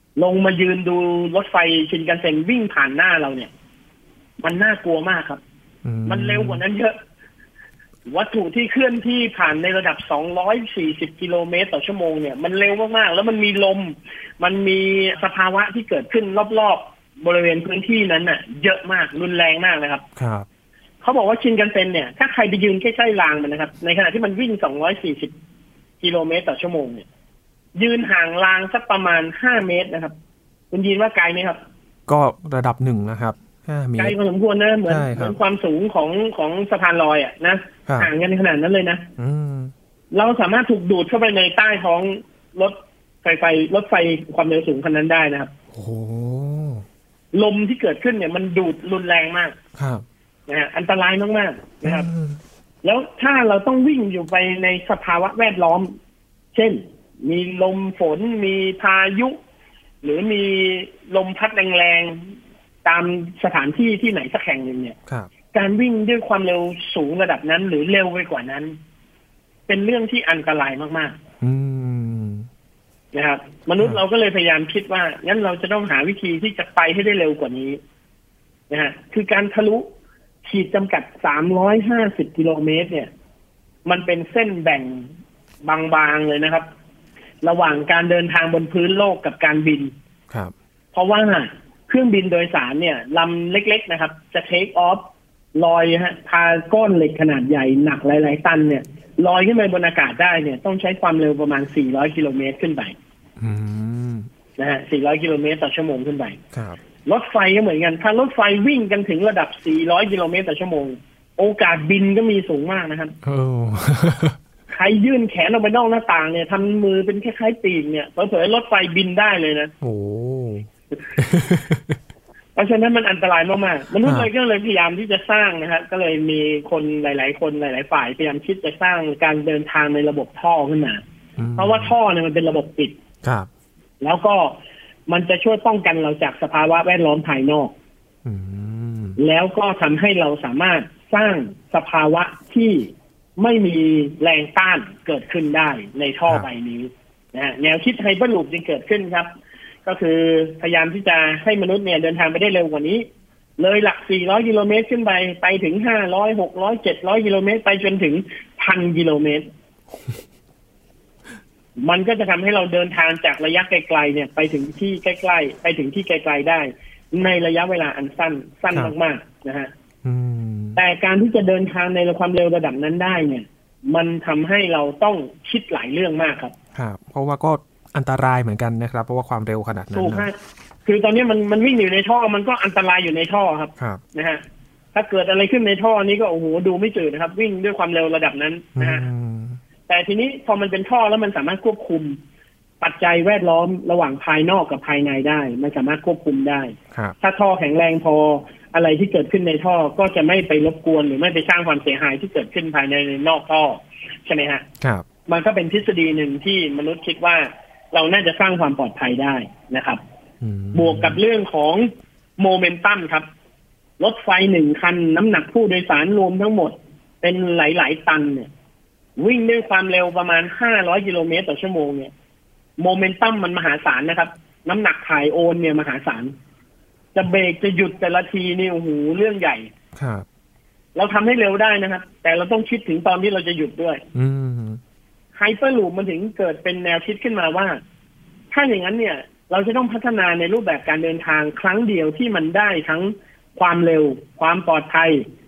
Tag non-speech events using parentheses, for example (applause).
ลงมายืนดูรถไฟชินกันเซ็นวิ่งผ่านหน้าเราเนี่ย มันน่ากลัวมากครับ อื มันเร็วกว่านั้นเยอะ วัตถุที่เคลื่อนที่ผ่านในระดับ 240 กิโลเมตรต่อชั่วโมงเนี่ย มันเร็วมากๆ แล้วมันมีลม มันมีสภาวะที่เกิดขึ้นรอบๆ บริเวณพื้นที่นั้นน่ะ เยอะมาก รุนแรงมากนะครับ ครับ เขาบอกว่าชินกันเซ็นเนี่ย ถ้าใครไปยืนใกล้ๆรางมันนะครับ ในขณะที่มันวิ่ง 240 กิโลเมตรต่อชั่วโมงเนี่ย ยืนห่างรางสักประมาณ 5 เมตรนะครับ คุณยินว่าไกลไหมครับ ก็ระดับหนึ่งนะครับห้าเม ไกล ตร พอสมควรนะ เหมือน ใช่ครับ เหมือนความสูงของของสะพานลอยอ่ะนะ ครับ ห่างกันขนาดนั้นเลยนะ อืม เราสามารถถูกดูดเข้าไปในใต้ท้องรถไฟไฟรถไฟความเร็วสูงคันนั้นได้นะครับ โอ้โห ลมที่เกิดขึ้นเนี่ยมันดูดรุนแรงมาก ครับ นะฮะอันตรายมากๆนะครับ อืม แล้วถ้าเราต้องวิ่งอยู่ไปในสภาวะแวดล้อม เช่น มีลมฝน มีพายุ หรือมีลมพัดแรงๆ ตามสถานที่ที่ไหนสักแห่งหนึ่งเนี่ย ครับ การวิ่งด้วยความเร็วสูงระดับนั้น หรือเร็วไปกว่านั้น เป็นเรื่องที่อันตรายมาก อืม ๆนะครับ มนุษ ครั ย์ บ เราก็เลยพยายามคิดว่างั้นเราจะต้องหาวิธีที่จะไปให้ได้เร็วกว่านี้นะฮะคือการทะลุขีดจำกัด 350 กิโลเมตร เนี่ย มันเป็นเส้นแบ่งบางๆเลยนะครับ ระหว่างการเดินทางบนพื้นโลกกับการบิน ครับ เพราะว่าเครื่องบินโดยสารเนี่ยลำเล็ก ๆ นะครับ จะเทคออฟลอยฮะพาก้อนเหล็กขนาดใหญ่หนักหลาย ๆ ตันเนี่ยลอยขึ้นไปบนอากาศได้เนี่ย ต้องใช้ความเร็วประมาณ 400 กิโลเมตรขึ้นไป อืม นะฮะ 400 กิโลเมตรต่อชั่วโมงขึ้นไป ครับ รถไฟก็เหมือนกัน ถ้ารถไฟวิ่งกันถึงระดับ 400 กิโลเมตรต่อชั่วโมง โอกาสบินก็มีสูงมากนะครับ โอ้ (laughs) ใครยื่นแขนออกไปนอกหน้าต่างเนี่ยทำมือเป็นคล้ายๆปีกเนี่ยเผลอๆรถไฟบินได้เลยนะ โห เพราะฉะนั้นมันอันตรายมากๆมนุษย์ อ่า เลยก็เลยพยายามที่จะสร้างนะครับก็เลยมีคนหลาย ๆ คนหลาย ๆ ฝ่ายพยายามคิดจะสร้างการเดินทางในระบบท่อขึ้นมา อืม เพราะว่าท่อเนี่ยมันเป็นระบบปิด ครับ แล้วก็มันจะช่วยป้องกันเราจากสภาวะแวดล้อมภายนอก อืม แล้วก็ทำให้เราสามารถสร้างสภาวะที่ไม่มีแรงต้านเกิดขึ้นได้ในท่อใบนี้นะฮะแนวคิดไฮเปอร์ลูปจึงเกิดขึ้นครับ ก็คือพยายามที่จะให้มนุษย์เนี่ยเดินทางไปได้เร็วกว่านี้ เลยหลัก 400 กิโลเมตรขึ้นไป ไปถึง 500 600 700 กิโลเมตร ไปจนถึง 1,000 กิโลเมตร (laughs) มันก็จะทำให้เราเดินทางจากระยะไกลๆเนี่ย ไปถึงที่ใกล้ ๆ ไปถึงที่ไกล ๆได้ ในระยะเวลาอันสั้นสั้นมากๆนะฮะ อืม แต่การที่จะเดินทางในความเร็วระดับนั้นได้เนี่ย มันทำให้เราต้องคิดหลายเรื่องมากครับ ครับ เพราะว่าก็อันตรายเหมือนกันนะครับ เพราะว่าความเร็วขนาดนั้น ถูก นะ ฮะคือตอนนี้มันมันวิ่งอยู่ในท่อมันก็อันตรายอยู่ในท่อครับ ครับ นะฮะ ถ้าเกิดอะไรขึ้นในท่อนี้ก็โอ้โหดูไม่จืดนะครับ วิ่งด้วยความเร็วระดับนั้น อื นะฮะ ม แต่ทีนี้พอมันเป็นท่อแล้วมันสามารถควบคุม ปัจจัยแวดล้อมระหว่างภายนอกกับภายในได้ มันสามารถควบคุมได้ ครับ ถ้าท่อแข็งแรงพออะไรที่เกิดขึ้นในท่อก็จะไม่ไปรบกวนหรือไม่ไปสร้างความเสียหายที่เกิดขึ้นภายในนอกท่อใช่ไหมฮะ ครับ มันก็เป็นทฤษฎีหนึ่งที่มนุษย์คิดว่าเราน่าจะสร้างความปลอดภัยได้นะครับ อืม บวกกับเรื่องของโมเมนตัมครับ รถไฟหนึ่งคันน้ำหนักผู้โดยสารรวมทั้งหมด เป็นหลาย ๆ ตันเนี่ย วิ่งด้วยความเร็วประมาณ 500 กิโลเมตรต่อชั่วโมงเนี่ยโมเมนตัมมันมหาศาลนะครับ น้ำหนักถ่ายโอนเนี่ยมหาศาล จะเบรกจะหยุดแต่ละทีนี่โอ้โหเรื่องใหญ่ ครับ เราทำให้เร็วได้นะครับ แต่เราต้องคิดถึงตอนที่เราจะหยุดด้วย อืม ไฮเปอร์ลูปมันถึงเกิดเป็นแนวคิดขึ้นมาว่า ถ้าอย่างนั้นเนี่ย เราจะต้องพัฒนาในรูปแบบการเดินทางครั้งเดียวที่มันได้ทั้งความเร็ว ความปลอดภัย